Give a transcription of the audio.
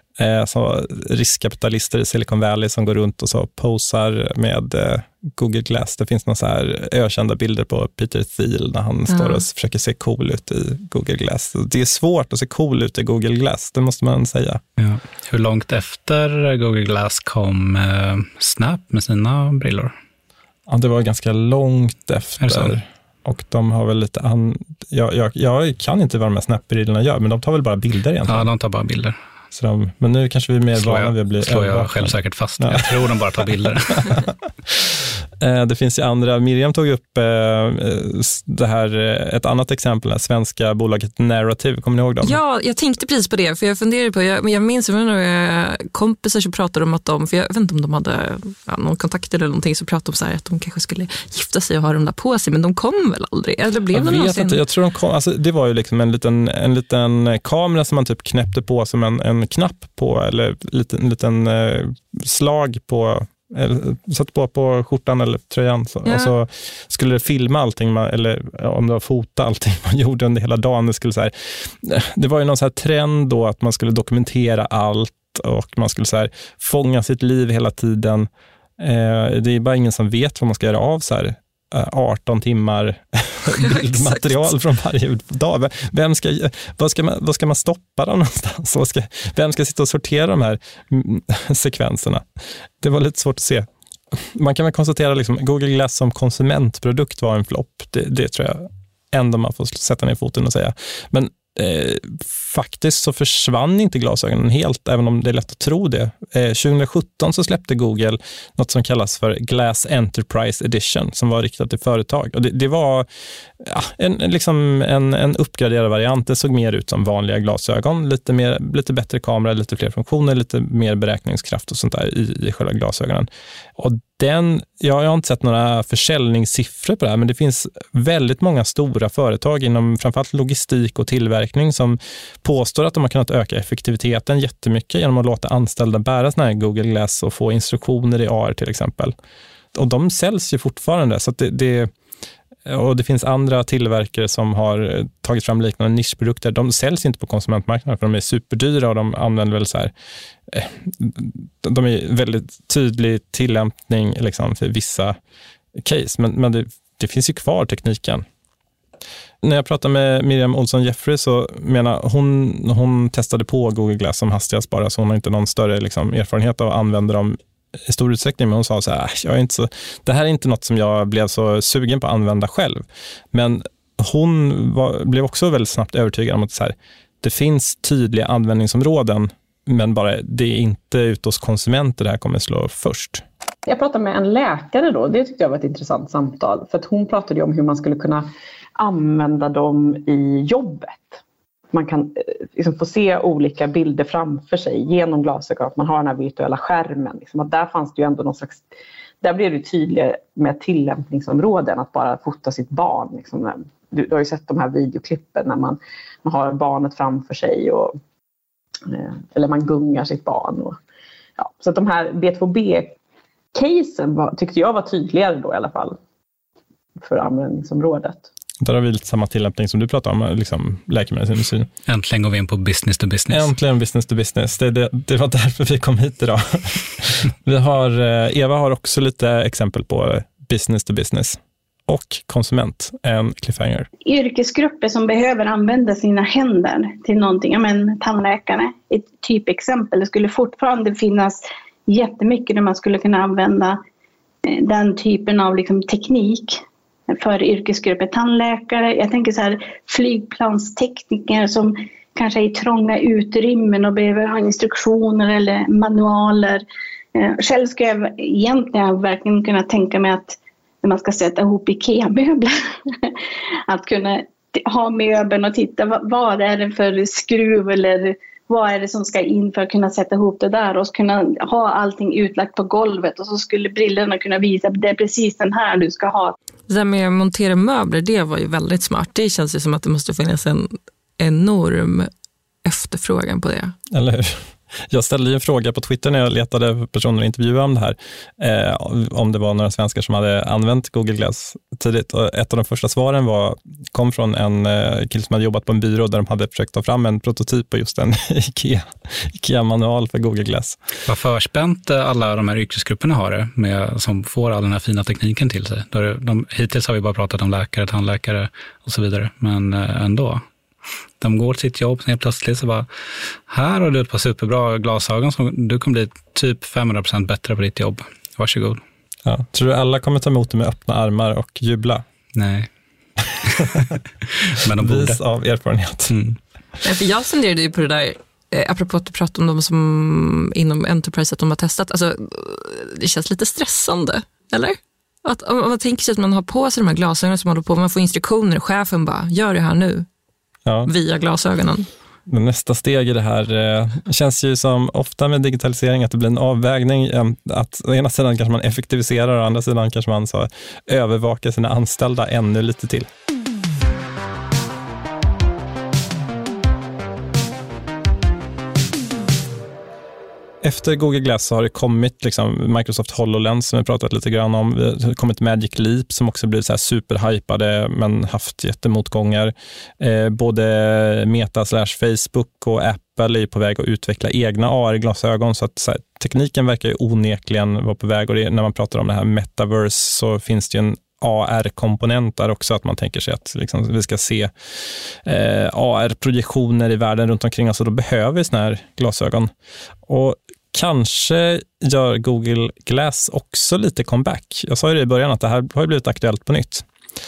eh, så riskkapitalister i Silicon Valley som går runt och så posar med eh, Google Glass. Det finns några så här ökända bilder på Peter Thiel när han mm. står och försöker se cool ut i Google Glass. Det är svårt att se cool ut i Google Glass, det måste man säga. Ja. Hur långt efter Google Glass kom eh, Snap med sina brillor? Ja, det var ganska långt efter. Och de har väl lite an... jag, jag, jag kan inte vad de här Snap-brillorna gör, men de tar väl bara bilder egentligen? Ja, de tar bara bilder. Så de, men nu kanske vi är mer vana vid att bli slår jag självsäkert fast. Ja. Jag tror de bara tar bilder. Eh, det finns ju andra. Miriam tog upp eh, det här, eh, ett annat exempel, det svenska bolaget Narrative. Kommer ni ihåg dem? Ja, jag tänkte precis på det. För Jag funderade på, jag, jag minns några kompisar som pratade om att de, för jag vet inte om de hade ja, någon kontakt eller någonting, så pratade de så här att de kanske skulle gifta sig och ha dem där på sig, men de kom väl aldrig? Eller blev jag vet inte, jag tror de kom, alltså, det var ju liksom en liten, en liten kamera som man typ knäppte på som en, en knapp på, eller liten, en liten slag på eller satte på på skjortan eller tröjan så, ja. och så skulle det filma allting, man, eller om det var fota allting man gjorde under hela dagen. Det, skulle så här, det var ju någon så trend då att man skulle dokumentera allt och man skulle så här, fånga sitt liv hela tiden. Eh, det är bara ingen som vet vad man ska göra av så här, 18 eh, timmar bildmaterial från varje dag. Vem ska, vad, ska man, vad ska man stoppa dem någonstans? Vad ska, vem ska sitta och sortera de här mm, sekvenserna? Det var lite svårt att se. Man kan väl konstatera att liksom, Google Glass som konsumentprodukt var en flopp. Det, det tror jag ändå man får sätta ner foten och säga. Men eh, faktiskt så försvann inte glasögonen helt, även om det är lätt att tro det. Eh, 2017 så släppte Google något som kallas för Glass Enterprise Edition, som var riktat till företag. Och det, det var ja, en, liksom en, en uppgraderad variant. Det såg mer ut som vanliga glasögon, lite, mer, lite bättre kamera, lite fler funktioner, lite mer beräkningskraft och sånt där i, i själva glasögonen. Och den, ja, jag har inte sett några försäljningssiffror på det här, men det finns väldigt många stora företag inom framförallt logistik och tillverkning som påstår att de har kunnat öka effektiviteten jättemycket genom att låta anställda bära såna här Google Glass och få instruktioner i AR till exempel. Och de säljs ju fortfarande, så det, det Eh, och det finns andra tillverkare som har eh, tagit fram liknande nischprodukter. De säljs inte på konsumentmarknaden för de är superdyra och de använder väl så här, eh, de är väldigt tydlig tillämpning liksom för vissa case, men, men det, det finns ju kvar tekniken. När jag pratade med Miriam Olsson Jeffrey så menar hon, hon testade på Google Glass som hastigast bara, så hon har inte någon större liksom, erfarenhet av att använda dem i stor utsträckning, men hon sa så här, jag är inte så, det här är inte något som jag blev så sugen på att använda själv. Men hon var, blev också väldigt snabbt övertygad om att så här, det finns tydliga användningsområden, men bara det är inte ute hos konsumenter det här kommer slå först. Jag pratade med en läkare då. Det tyckte jag var ett intressant samtal. För att hon pratade om hur man skulle kunna använda dem i jobbet. Man kan eh, liksom få se olika bilder framför sig genom glasögon. Att man har den här virtuella skärmen. Liksom att där fanns det ju ändå någon slags där blev det tydligare med tillämpningsområden att bara fota sitt barn. Liksom. Du, du, har ju sett de här videoklippen när man, man har barnet framför sig och, eh, eller man gungar sitt barn. Och, ja. Så att de här B2B-casen tyckte jag var tydligare då i alla fall för användningsområdet. Där har vi lite samma tillämpning som du pratar om, liksom läkemedelsindustrin. Äntligen går vi in på business to business. Äntligen business to business. Det, det, det var därför vi kom hit idag. vi har, eh, Eva har också lite exempel på business to business och konsument, en cliffhanger. Yrkesgrupper som behöver använda sina händer till någonting, ja men tandläkare, ett typexempel. Det skulle fortfarande finnas jättemycket där man skulle kunna använda eh, den typen av liksom teknik för yrkesgrupper. Tandläkare, jag tänker så här flygplanstekniker som kanske är i trånga utrymmen och behöver ha instruktioner eller manualer. Eh, själv skulle jag egentligen verkligen kunna tänka mig att när man ska sätta ihop IKEA-möbler, att kunna ha möbeln och titta vad är det för skruv eller vad är det som ska in för att kunna sätta ihop det där och kunna ha allting utlagt på golvet och så skulle brillorna kunna visa att det är precis den här du ska ha. Det där med att montera möbler, det var ju väldigt smart. Det känns ju som att det måste finnas en enorm efterfrågan på det. Eller hur? Jag ställde ju en fråga på Twitter när jag letade personer att intervjua om det här, eh, om det var några svenskar som hade använt Google Glass tidigt. Och ett av de första svaren var, kom från en eh, kille som hade jobbat på en byrå där de hade försökt ta fram en prototyp på just en IKEA, IKEA-manual för Google Glass. Vad förspänt eh, alla de här yrkesgrupperna har det, med, som får all den här fina tekniken till sig. De, hittills har vi bara pratat om läkare, tandläkare och så vidare, men eh, ändå. De går till sitt jobb, helt plötsligt så bara, här har du ett par superbra glasögon som du kommer bli typ 500 procent bättre på ditt jobb. Varsågod. Ja. Tror du alla kommer ta emot det med öppna armar och jubla? Nej. Men de borde. Vis av erfarenhet. Mm. För jag funderade ju på det där, eh, apropå att du pratade om de som inom Enterprise, att de har testat. Alltså, det känns lite stressande, eller? Att, om man tänker sig att man har på sig de här glasögonen som håller på, man får instruktioner, chefen bara, gör det här nu ja. via glasögonen. Nästa steg i det här eh, känns ju som ofta med digitalisering att det blir en avvägning. Eh, att å ena sidan kanske man effektiviserar och å andra sidan kanske man så övervakar sina anställda ännu lite till. Efter Google Glass så har det kommit liksom Microsoft HoloLens som vi pratat lite grann om. Det har kommit Magic Leap som också blivit så här superhypade men haft jättemotgångar. Eh, både Meta slash Facebook och Apple är på väg att utveckla egna AR-glasögon så att så här, tekniken verkar ju onekligen vara på väg och det, när man pratar om det här metaverse så finns det ju en AR-komponent där också, att man tänker sig att liksom, vi ska se eh, AR-projektioner i världen runt omkring oss och då behöver vi sådana här glasögon. Och kanske gör Google Glass också lite comeback. Jag sa ju det i början att det här har blivit aktuellt på nytt.